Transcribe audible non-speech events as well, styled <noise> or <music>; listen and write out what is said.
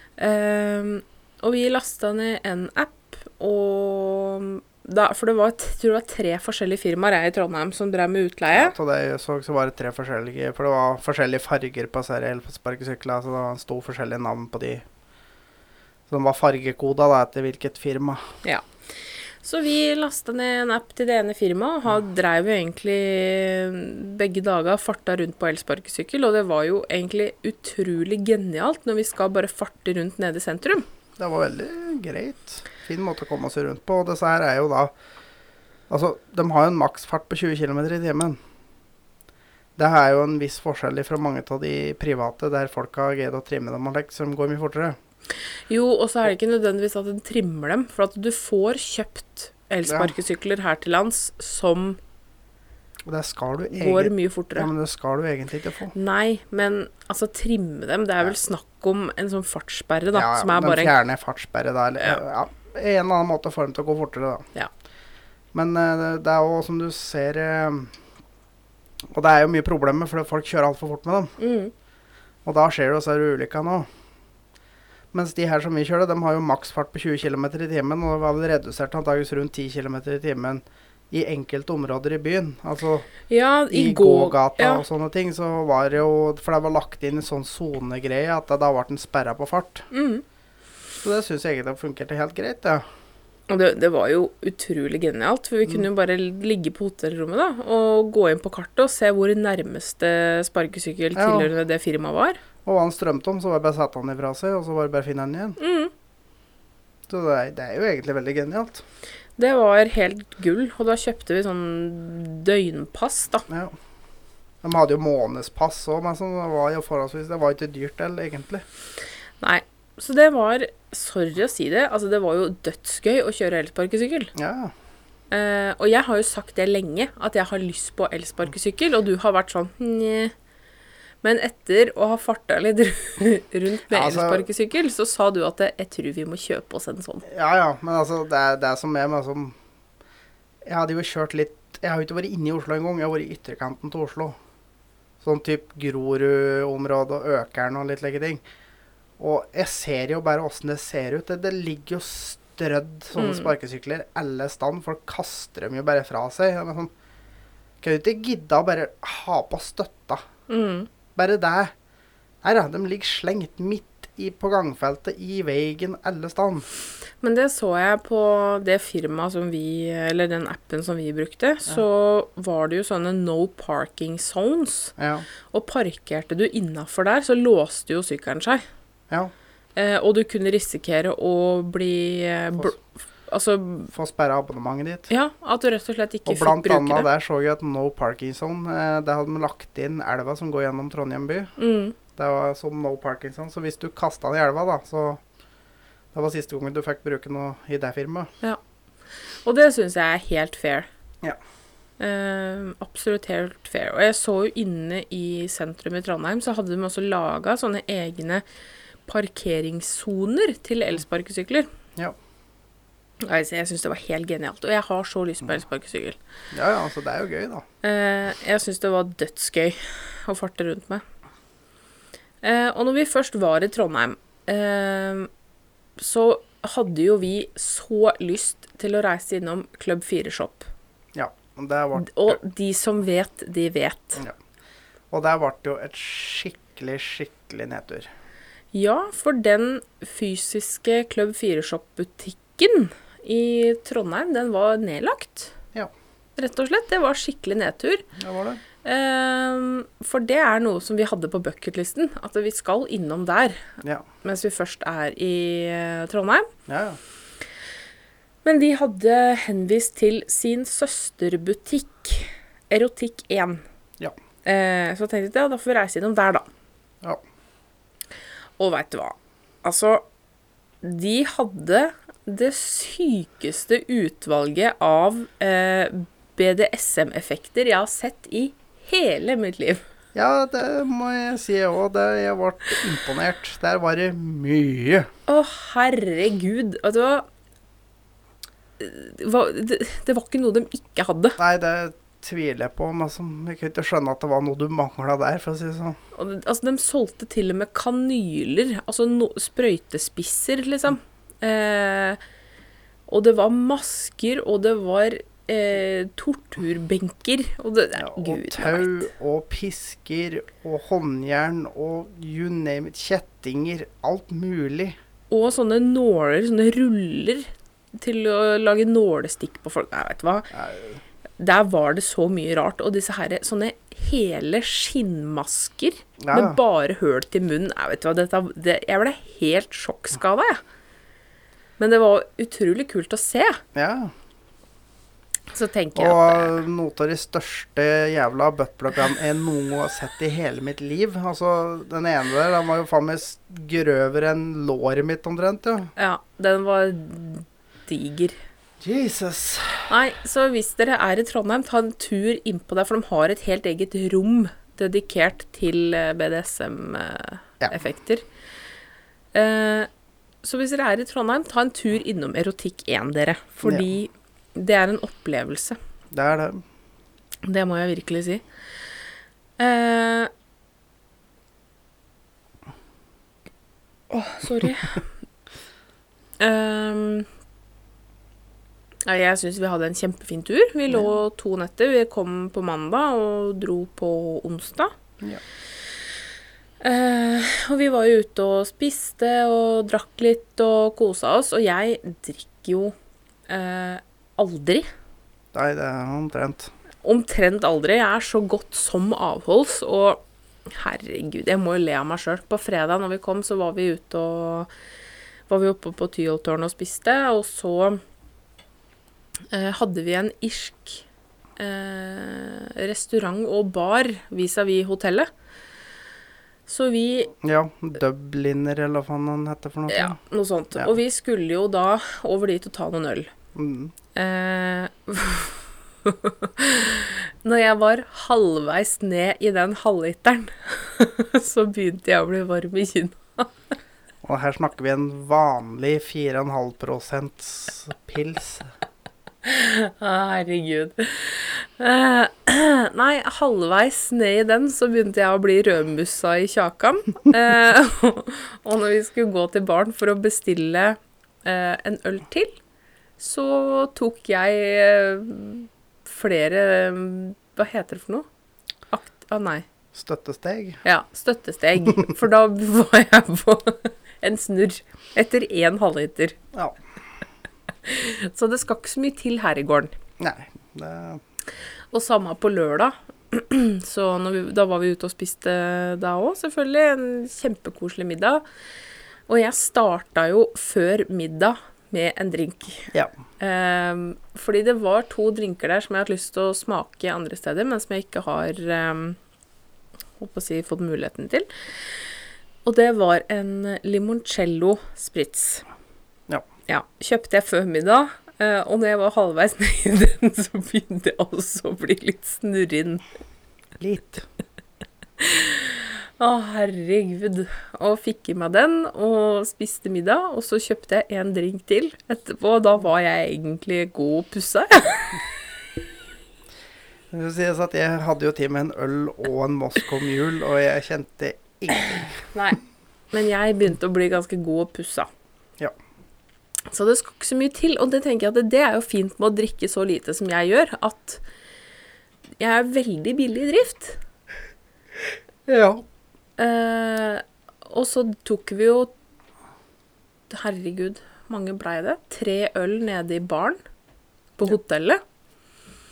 Ehm, og vi lasta ned en app, og da, For det var, jeg tror det var tre forskjellige firmaer jeg, i Trondheim som drev med utleie. Så det jeg så, så var det tre forskjellige For det var forskjellige farger på disse her elsparkesykler, så det sto forskjellige navn på de. Så de var fargekoda da, etter hvilket firma. Så vi lasta ned en app til det ene firmaet, og har- dreiv jo egentlig begge dager farta rundt på elsparkesykkel. Og det var jo egentlig utrolig genialt når vi skal bare farte rundt nede i sentrum. Det var veldig greit. Fin måte å komme seg rundt på. Og disse her er jo da Altså, de har jo en maksfart på 20 km i timen. Det er jo en viss forskjell fra mange av de private, der folk har greid å trimme dem og slikt, som går mye fortere. Jo, og så er det ikke nødvendigvis at en trimmer dem, for at du får kjøpt elsparkesykler her til lands som Og det skal du går egentlig mye ja, fortere. men det skal du egentlig ikke få. Nei, men altså trimme dem, det er vel snakk om en sånn fartssperre, da, ja, som er bare De en fjerner fartssperre da, eller ja. en eller annen måte å få dem til å gå fortere, da. Ja. Men eh, det- det er jo som du ser eh, Og det er jo mye problemer, for folk kjører altfor fort med dem. mm, Og da skjer det disse ulykkene òg. Mens de her som vi kjører, de har jo maksfart på 20 km i timen, og det var vel redusert antakeligvis rundt 10 km i timen i enkelte områder i byen. Altså Ja, i i, gå- gågata ja. og sånne ting, så var det jo For det var lagt inn en sånn sonegreie at da ble den sperra på fart. Mm. Så det syns jeg egentlig fungerte helt greit, ja. Og det, det var jo utrolig genialt, for vi kunne jo bare ligge på hotellrommet da, og gå inn på kartet og se hvor nærmeste sparkesykkel Ja. tilhørende det firmaet var. Og hva han strømte om, så var det bare å sette han ifra seg, og så var det bare å finne han igjen. Mm. Så det er, det er jo egentlig veldig genialt. Det var helt gull, og da kjøpte vi sånn døgnpass, da. Ja. De hadde jo månedspass òg, men sånn, det var jo forholdsvis Det var jo ikke dyrt heller, egentlig. Nei, så det var Sorry å si det, altså det var jo dødsgøy å kjøre elsparkesykkel. Ja. Eh, og jeg har jo sagt det lenge, at jeg har lyst på elsparkesykkel, og du har vært sånn Nje. Men etter å ha farta litt <laughs> rundt med Ja, altså- elsparkesykkel, så sa du at jeg tror vi må kjøpe oss en sånn. ja ja, men altså, det er det er som er med som Jeg hadde jo kjørt litt Jeg har jo ikke vært inne i Oslo engang, jeg har vært i ytterkanten til Oslo. Sånn type Grorud-området og Økeren og litt slike ting. Og jeg ser jo bare åssen det ser ut. Det, det ligger jo strødd sånne Mm. sparkesykler alle stand. Folk kaster dem jo bare fra seg. Jeg er bare sånn, kan du ikke gidde å bare ha på støtta? Mm. Bare det. Nei da, de ligger slengt midt i, på gangfeltet, i veien, alle stand. Men det så jeg på det firmaet som vi Eller den appen som vi brukte. Så var det jo sånne no parking zones. Ja. Og parkerte du innafor der, så låste jo sykkelen seg. ja. Eh, og du kunne risikere å bli eh, bl Altså Få sperra abonnementet ditt. Ja, at du rett og slett ikke Og fikk blant bruke annet det. der så jeg at No Parking Zone, eh, der hadde de lagt inn elva som går gjennom Trondheim by. Mm. Det var som No Parking Zone, så hvis du kasta den i elva, da, så Det var siste gangen du fikk bruke noe i det firmaet. Og det syns jeg er helt fair. Ja. Eh, absolutt helt fair. Og jeg så jo inne i sentrum i Trondheim, så hadde de også laga sånne egne parkeringssoner til elsparkesykler. Ja. Nei, så Jeg syns det var helt genialt. Og jeg har så lyst Mm. på elsparkesykkel. Ja ja, så det er jo gøy, da. Eh, jeg syns det var dødsgøy å farte rundt med. Eh, og når vi først var i Trondheim, eh, så hadde jo vi så lyst til å reise innom Club 4 Shop. Ja. Og det ble, Og de som vet, de vet. og det ble jo et skikkelig, skikkelig nedtur. Ja, for den fysiske Club 4 Shop-butikken i Trondheim, den var nedlagt. Ja. Rett og slett. Det var skikkelig nedtur. Det var det. Ehm, for det er noe som vi hadde på bucketlisten, at vi skal innom der Ja. mens vi først er i eh, Trondheim. Ja, ja. Men de hadde henvist til sin søsterbutikk, Erotikk 1. Ja. Eh, så tenkte jeg ja, da får vi reise innom der, da. Ja. Og veit du hva? Altså, de hadde det sykeste utvalget av eh, BDSM-effekter jeg har sett i hele mitt liv. ja, det må jeg si òg. Jeg ble imponert. Der var det mye. Å, herregud. Vet du hva? Det var, det, det var ikke noe de ikke hadde. Nei, det tviler jeg på. Men altså, jeg kunne ikke skjønne at det var noe du mangla der, for å si det sånn. Og det- Altså, de solgte til og med kanyler, altså no, sprøytespisser, liksom. Eh, og det var masker, og det var eh, torturbenker, og det Ja, ja, og Gud, jeg tau vet. og pisker og håndjern og you name it. Kjettinger. Alt mulig. Og sånne nåler, sånne ruller til å lage nålestikk på folk. Jeg vet du hva. Nei, Der var det så mye rart. Og disse her, sånne hele skinnmasker Ja, ja. med bare høl til munnen. Jeg vet du hva, dette, det, jeg ble helt sjokkskada, jeg. Men det var utrolig kult å se. Ja. Så tenker jeg at Og noe av de største jævla buttpluggene jeg noen gang har sett i hele mitt liv. Altså, den ene der, den var jo faen meg s- grøvere enn låret mitt omtrent, jo. ja, den var diger. Jesus. Nei, så hvis dere er i Trondheim, ta en tur innpå der, for de har et helt eget rom dedikert til eh, Ja. BDSM-effekter. Eh, så hvis dere er i Trondheim, ta en tur innom Erotikk 1, dere. Fordi det er en opplevelse. Det er det. Det må jeg virkelig si. Eh, Sorry. Ehm, ja, jeg syns vi hadde en kjempefin tur. Vi lå to netter. Vi kom på mandag og dro på onsdag. Ja. Eh, og vi var jo ute og spiste og drakk litt og kosa oss. Og jeg drikker jo eh, aldri. Nei, det er omtrent. Omtrent aldri. Jeg er så godt som avholds, og herregud, jeg må jo le av meg sjøl. På fredag når vi kom, så var vi ute og var vi oppe på Tyholttårnet og spiste, og så eh, hadde vi en irsk eh, restaurant og bar vis-à-vis hotellet. Så vi Ja, Dubliner, eller hva faen han heter for noe. Ja, noe sånt. Ja. Og vi skulle jo da over dit og ta noen øl. Mm. Eh, <laughs> når jeg var halvveis ned i den halvliteren, <laughs> så begynte jeg å bli varm i kinnet. <laughs> Og her snakker vi en vanlig 4,5 pils. Herregud. Eh, <clears throat> nei, halvveis ned i den så begynte jeg å bli rødmussa i kjakan. <laughs> Eh, og når vi skulle gå til baren for å bestille eh, en øl til, så tok jeg eh, flere eh, Hva heter det for noe? Akt... Ah, nei. Støttesteg. Ja, støttesteg. For da var jeg på en snurr etter én halvliter. Ja. Så det skal ikke så mye til her i gården. Nei, det Og samme på lørdag. <clears throat> Så når vi, da var vi ute og spiste da òg, selvfølgelig. En kjempekoselig middag. Og jeg starta jo før middag med en drink. Ja. Ehm, fordi det var to drinker der som jeg har hatt lyst til å smake andre steder, men som jeg ikke har ehm, holdt på å si, fått muligheten til. Og det var en limoncello spritz. Ja. ja. Kjøpte jeg før middag, eh, og når jeg var halvveis <laughs> ned i den, så begynte jeg også å bli litt snurrin. Litt. Å, herregud. Og fikk i meg den, og spiste middag. Og så kjøpte jeg en drink til etterpå, og da var jeg egentlig god og pussa, jeg. Det skal sies at jeg hadde jo tid med en øl og en Moscow Mule, og jeg kjente ingenting. Nei. Men jeg begynte å bli ganske god og pussa. Ja. Så det skal ikke så mye til. Og det tenker jeg at det- det er jo fint med å drikke så lite som jeg gjør, at jeg er veldig billig i drift. Ja. Eh, og så tok vi jo Herregud, mange blei det? Tre øl nede i baren på hotellet.